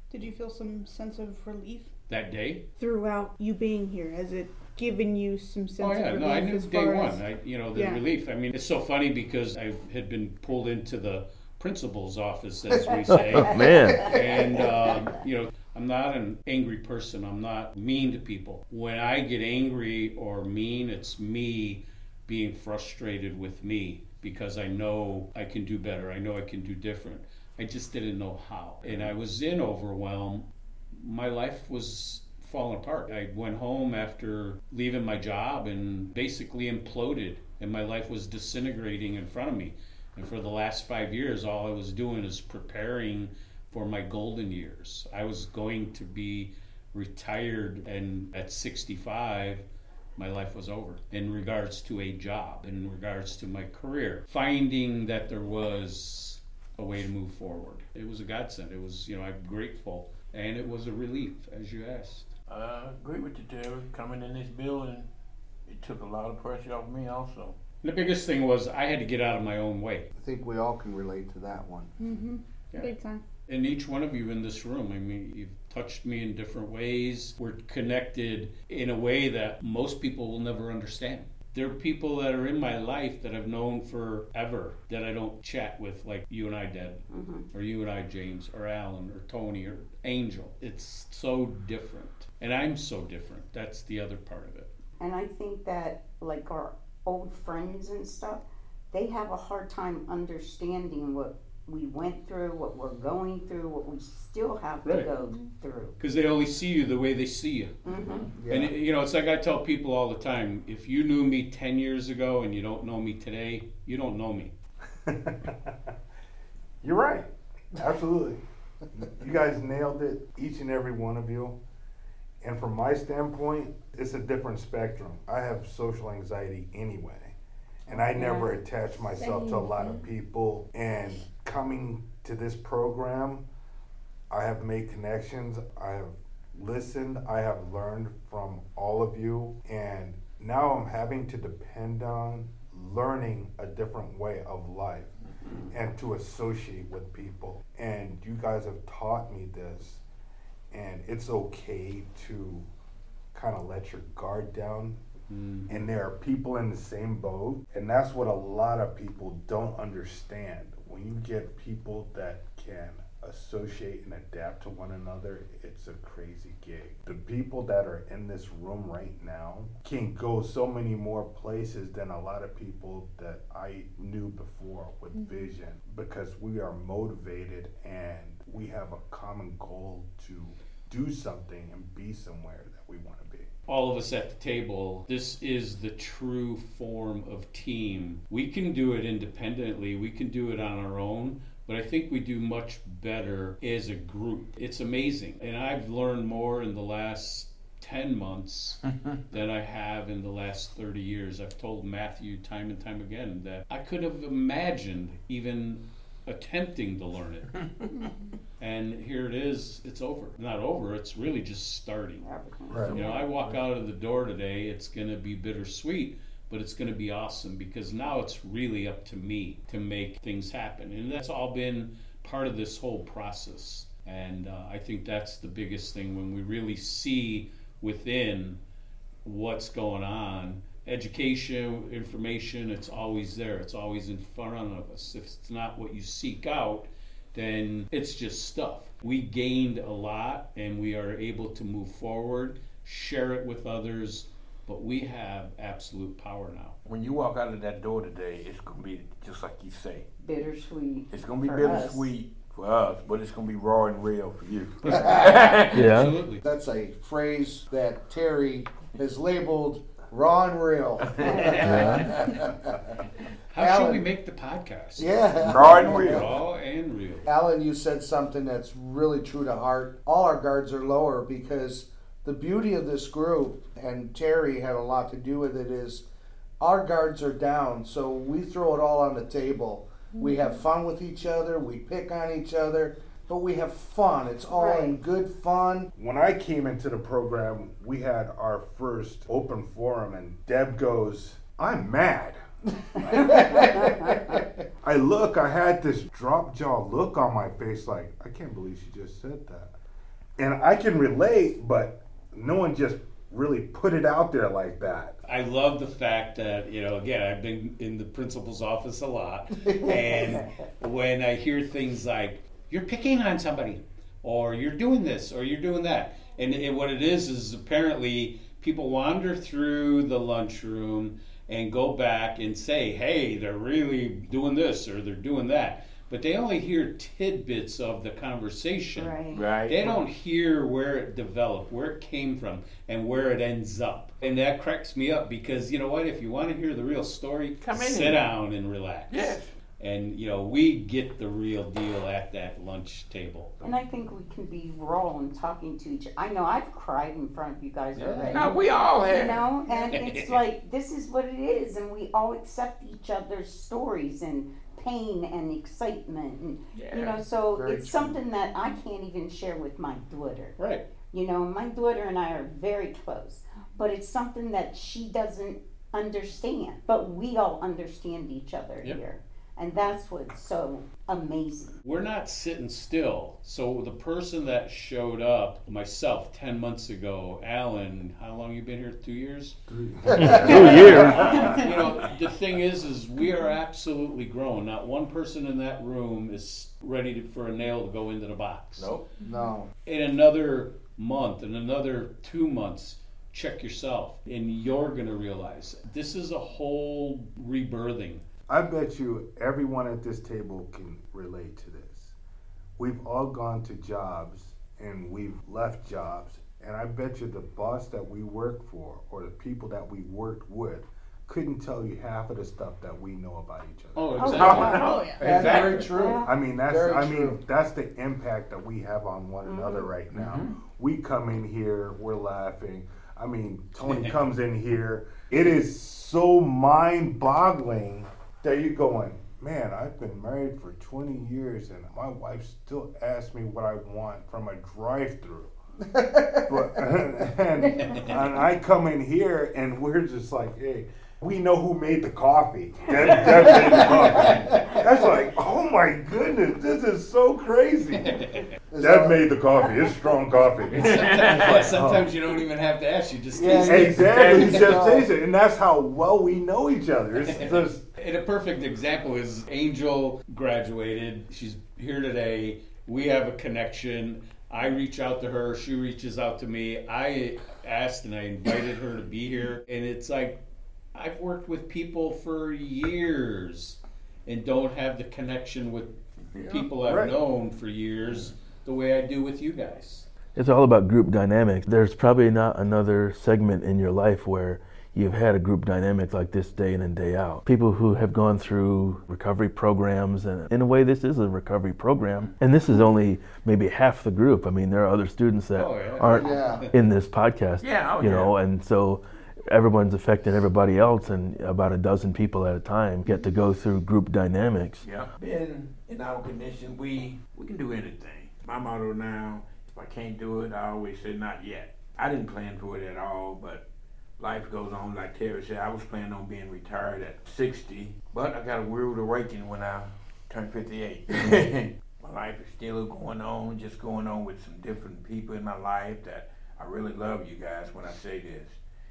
Did you feel some sense of relief That day, throughout you being here? Has it given you some sense Oh yeah, of relief no, I knew day one. I, you know, the Yeah. relief. I mean, it's so funny because I had been pulled into the principal's office, as we say, Man. and um, you know, I'm not an angry person. I'm not mean to people. When I get angry or mean, it's me being frustrated with me because I know I can do better. I know I can do different. I just didn't know how. And I was in overwhelm. My life was falling apart. I went home after leaving my job and basically imploded, and my life was disintegrating in front of me. And for the last five years, all I was doing is preparing for my golden years. I was going to be retired, and at 65, my life was over in regards to a job, in regards to my career. Finding that there was a way to move forward. It was a godsend. It was, you know, I'm grateful, and it was a relief, as you asked. I agree with you, Terry. Coming in this building, it took a lot of pressure off me also. The biggest thing was I had to get out of my own way. I think we all can relate to that one. Mm-hmm. Yeah. Big time. And each one of you in this room, I mean, you've touched me in different ways. We're connected in a way that most people will never understand. There are people that are in my life that I've known forever that I don't chat with, like you and I did, or you and I, James, or Alan, or Tony, or Angel. It's so different. And I'm so different. That's the other part of it. And I think that, like our old friends and stuff, they have a hard time understanding what we went through, what we're going through, what we still have to go through. Because they only see you the way they see you. hmm And you know, it's like I tell people all the time: if you knew me ten years ago and you don't know me today, you don't know me. You're right. Absolutely. you guys nailed it, each and every one of you. And from my standpoint, it's a different spectrum. I have social anxiety anyway. And I never attach myself to a lot of people. And coming to this program, I have made connections. I have listened. I have learned from all of you. And now I'm having to depend on learning a different way of life and to associate with people. And you guys have taught me this. And it's okay to kind of let your guard down. Mm-hmm. And there are people in the same boat. And that's what a lot of people don't understand. When you get people that can associate and adapt to one another, it's a crazy gig. The people that are in this room right now can go so many more places than a lot of people that I knew before with mm-hmm. vision because we are motivated and we have a common goal to do something and be somewhere that we want to be. All of us at the table, this is the true form of team. We can do it independently, we can do it on our own, but I think we do much better as a group. It's amazing. And I've learned more in the last 10 months than I have in the last 30 years. I've told Matthew time and time again that I could have imagined even attempting to learn it. and here it is, it's over. Not over, it's really just starting. Right. You know, I walk out of the door today, it's going to be bittersweet, but it's going to be awesome because now it's really up to me to make things happen. And that's all been part of this whole process. And uh, I think that's the biggest thing when we really see within what's going on. Education, information, it's always there. It's always in front of us. If it's not what you seek out, then it's just stuff. We gained a lot and we are able to move forward, share it with others, but we have absolute power now. When you walk out of that door today, it's gonna be just like you say. Bittersweet. It's gonna be For us. bittersweet for us, but it's gonna be raw and real for you. Yeah. Absolutely. That's a phrase that Terry has labeled raw and real. How should we make the podcast? yeah. raw and real. Raw and real. Alan, you said something that's really true to heart. All our guards are lower because the beauty of this group, and Terry had a lot to do with it, is our guards are down. So we throw it all on the table. We mm. have fun with each other, we pick on each other, but we have fun. It's all in good fun. When I came into the program, we had our first open forum, and Deb goes, I'm mad. I look, I had this drop jaw look on my face, like, I can't believe she just said that. And I can relate, but no one just really put it out there like that. I love the fact that, you know, again, I've been in the principal's office a lot. And when I hear things like, you're picking on somebody, or you're doing this, or you're doing that. And, and what it is, is apparently people wander through the lunchroom and go back and say, hey, they're really doing this or they're doing that. but they only hear tidbits of the conversation. Right. Right. They don't hear where it developed, where it came from, and where it ends up. And that cracks me up because you know what? If you want to hear the real story, Come in sit here. down and relax. Yes. And you know, we get the real deal at that lunch table. And I think we can be raw and talking to each. I know I've cried in front of you guys already. No, we all have. you know and it's like this is what it is and we all accept each other's stories and pain and excitement and you know so Very it's true. something that i can't even share with my daughter Right. you know my daughter and i are very close but it's something that she doesn't understand but we all understand each other Yep. here and that's what's so amazing We're not sitting still. So the person that showed up, myself, ten months ago, Alan, how long you been here? Two years. Two years. you know, the thing is, is we are absolutely grown. Not one person in that room is ready to, for a nail to go into the box. Nope. No. In another month, in another two months, check yourself, and you're gonna realize this is a whole rebirthing. I bet you everyone at this table can relate to this. We've all gone to jobs and we've left jobs, and I bet you the boss that we work for or the people that we worked with couldn't tell you half of the stuff that we know about each other. Oh, Oh, exactly. wow. That's oh, Exactly. very true. I mean that's Very I mean true. that's the impact that we have on one mm-hmm. another right now. Mm-hmm. We come in here, we're laughing. I mean, Tony comes in here. It is so mind-boggling that you're going, man. I've been married for 20 years, and my wife still asks me what I want from a drive-through. and, and I come in here, and we're just like, hey. We know who made the coffee. Deb, Deb made the coffee. That's like, oh my goodness, this is so crazy. Is Deb that- made the coffee. It's strong coffee. Sometimes you don't even have to ask. You just Yeah, taste it. exactly. You just taste it, and that's how well we know each other. It's just And a perfect example is Angel graduated. She's here today. We have a connection. I reach out to her. She reaches out to me. I asked and I invited her to be here. And it's like, I've worked with people for years and don't have the connection with people I've right. known for years the way I do with you guys. It's all about group dynamics. There's probably not another segment in your life where you've had a group dynamic like this day in and day out. People who have gone through recovery programs, and in a way, this is a recovery program. And this is only maybe half the group. I mean, there are other students that Oh, yeah. aren't Yeah. in this podcast. Yeah, oh, you yeah. know, and so everyone's affecting everybody else, and about a dozen people at a time get to go through group dynamics. Yeah. Being in our condition, we we can do anything. My motto now, if I can't do it, I always say not yet. I didn't plan for it at all, but life goes on. Like Terry said, I was planning on being retired at 60, but I got a rude awakening when I turned 58. my life is still going on, just going on with some different people in my life that I really love you guys when I say this.